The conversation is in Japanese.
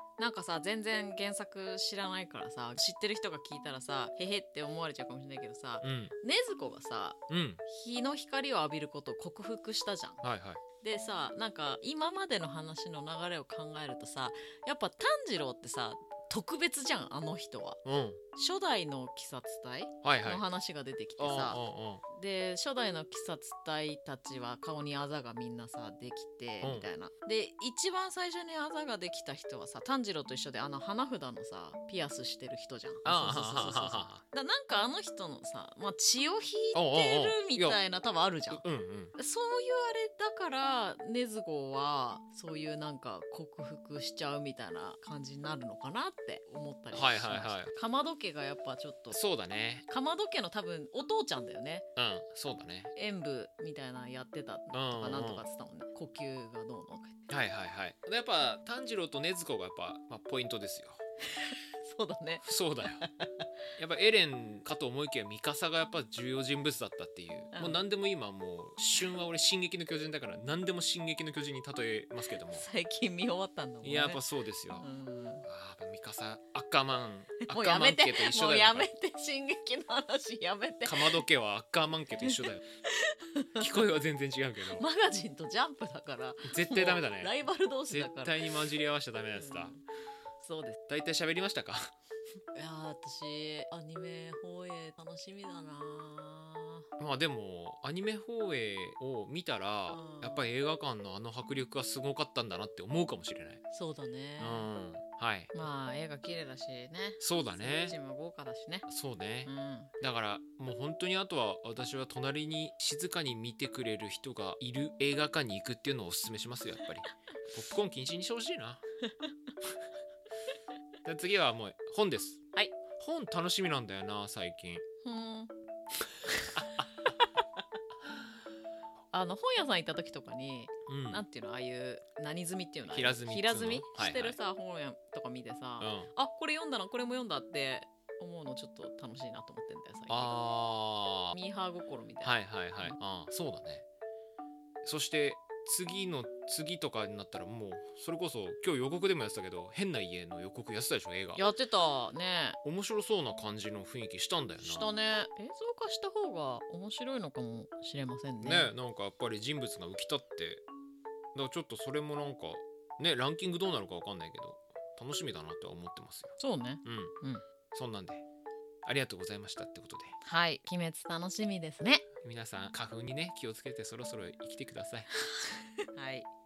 なんかさ全然原作知らないからさ知ってる人が聞いたらさへへって思われちゃうかもしれないけどさうん禰豆子がさうん日の光を浴びることを克服したじゃん。はいはいでさなんか今までの話の流れを考えるとさやっぱ炭治郎ってさ特別じゃんあの人は。うん初代の鬼殺隊はいはいの話が出てきてあさ、あで初代の鬼殺隊たちは顔にあざがみんなさできてうんみたいな、で一番最初にあざができた人はさ炭治郎と一緒であの花札のさピアスしてる人じゃんああそうそうそうそうそうあだなんかあの人のさ、まあ、血を引いあああてるみいやたいな多分あるじゃんうんうんそういうあれだから禰豆子はそういうなんか克服しちゃうみたいな感じになるのかなって思ったりしました、はいはいはいかまど家がやっぱちょっとそうだねかまど家の多分お父ちゃんだよねうんうんそうだね演舞みたいなのやってたうとんうかんなんとかっつったもんね呼吸がどうのとか言ってはいはいはいでやっぱ炭治郎と禰豆子がやっぱ、まあ、ポイントですよそうだねそうだよやっぱエレンかと思いきやミカサがやっぱ重要人物だったっていう、うんもう何でも今もう旬は俺「進撃の巨人」だから何でも「進撃の巨人」に例えますけども、最近見終わったんだもんねいややっぱそうですよ、うんあーやっぱミカサアッカーマンアもッうカやーマめン家てと一緒もうだよやめて進撃の話やめてかまど家はアッカーマン家と一緒だよ聞こえは全然違うけ どマガジンとジャンプだから絶対ダメだもうラねイバル同士だ絶から対に混じり合わせちゃダメなやつうだんそうです大体喋りましたかいやー私アニメ放映楽しみだなまあでもアニメ放映を見たらうんやっぱり映画館のあの迫力がすごかったんだなって思うかもしれないそうだねう、んはいまあ映画綺麗だしねそうだねステージも豪華だしねそうねうんだからもう本当にあとは私は隣に静かに見てくれる人がいる映画館に行くっていうのをおすすめしますよやっぱ りポップコーン禁止にしてほしいなじゃあ次はもう本ですはい本楽しみなんだよな最近ふーん あの本屋さん行った時とかに、うんなんていうのああいう何済みっていうの平積みっつうの平積みはいはいしてるさ、本屋とか見てさ、うんあこれ読んだなこれも読んだって思うのちょっと楽しいなと思ってんだよ最近あミーハー心みたいな、はいはいはいあーそうだねそして次の次とかになったらもうそれこそ今日予告でもやってたけど変な家の予告やってたでしょ映画やってたね面白そうな感じの雰囲気したんだよなしたね映像化した方が面白いのかもしれませんねねなんかやっぱり人物が浮き立ってだからちょっとそれもなんかねランキングどうなるかわかんないけど楽しみだなとは思ってますよそうねうん、うんそんなんでありがとうございましたってことではい鬼滅楽しみです ね皆さん花粉にね気をつけてそろそろ生きてくださいはい